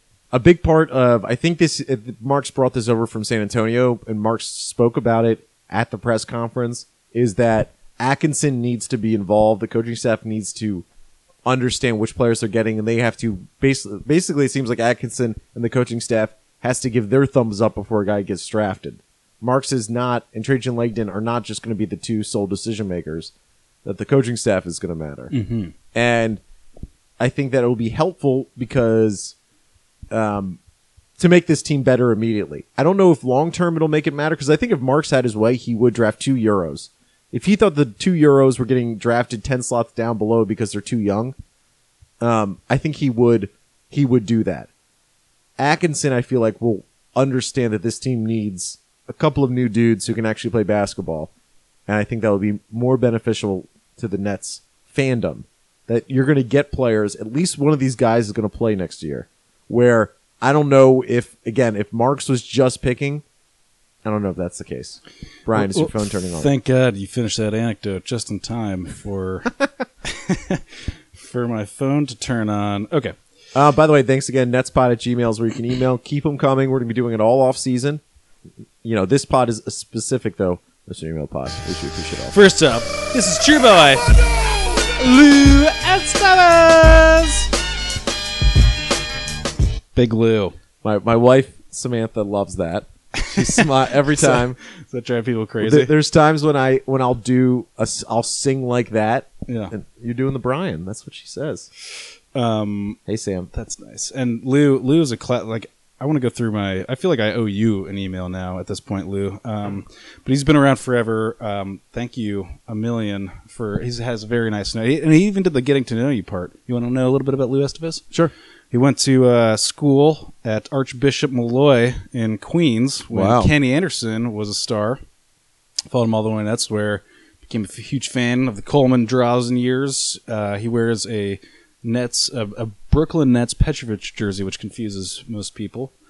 a big part of I think this uh, Marks brought this over from San Antonio, and Marks spoke about it at the press conference. Is that Atkinson needs to be involved? The coaching staff needs to understand which players they're getting, and they have to basically basically it seems like Atkinson and the coaching staff has to give their thumbs up before a guy gets drafted. Marks is not, and Trajan Legden are not just going to be the two sole decision makers. That the coaching staff is going to matter, and I think that it will be helpful because um, to make this team better immediately. I don't know if long term it'll make it matter because I think if Marks had his way, he would draft two Euros. If he thought the two Euros were getting drafted ten slots down below because they're too young, um, I think he would he would do that. Atkinson, I feel like, will understand that this team needs a couple of new dudes who can actually play basketball, and I think that would be more beneficial to the Nets fandom. That you're going to get players. At least one of these guys is going to play next year. Where I don't know if again if Marks was just picking, I don't know if that's the case. Brian, is your Well, phone turning on? Thank God you finished that anecdote just in time for for my phone to turn on. Okay. Uh, by the way, thanks again, netspot at gmail is where you can email. Keep them coming. We're going to be doing it all off season. You know, this pod is a specific, though. That's an email pod. We should push it off. First up, this is True Boy. Lou Estevez. Big Lou. My, my wife, Samantha, loves that. She smi- every time. Does that drive people crazy? Th- there's times when I when I'll do a, s- I'll sing like that. Yeah. And you're doing the Brian. That's what she says. um, Hey, Sam. that's nice. And Lou, Lou is a cla- like. I want to go through my. I feel like I owe you an email now at this point, Lou. Um, but he's been around forever. Um, thank you a million for. He has a very nice note, and he even did the getting to know you part. You want to know a little bit about Lou Estevez? Sure. He went to uh, school at Archbishop Malloy in Queens when Wow. Kenny Anderson was a star. Followed him all the way, and that's where became a f- huge fan of the Coleman Drowsen years. Uh, he wears a Nets, a, a Brooklyn Nets Petrovich jersey, which confuses most people.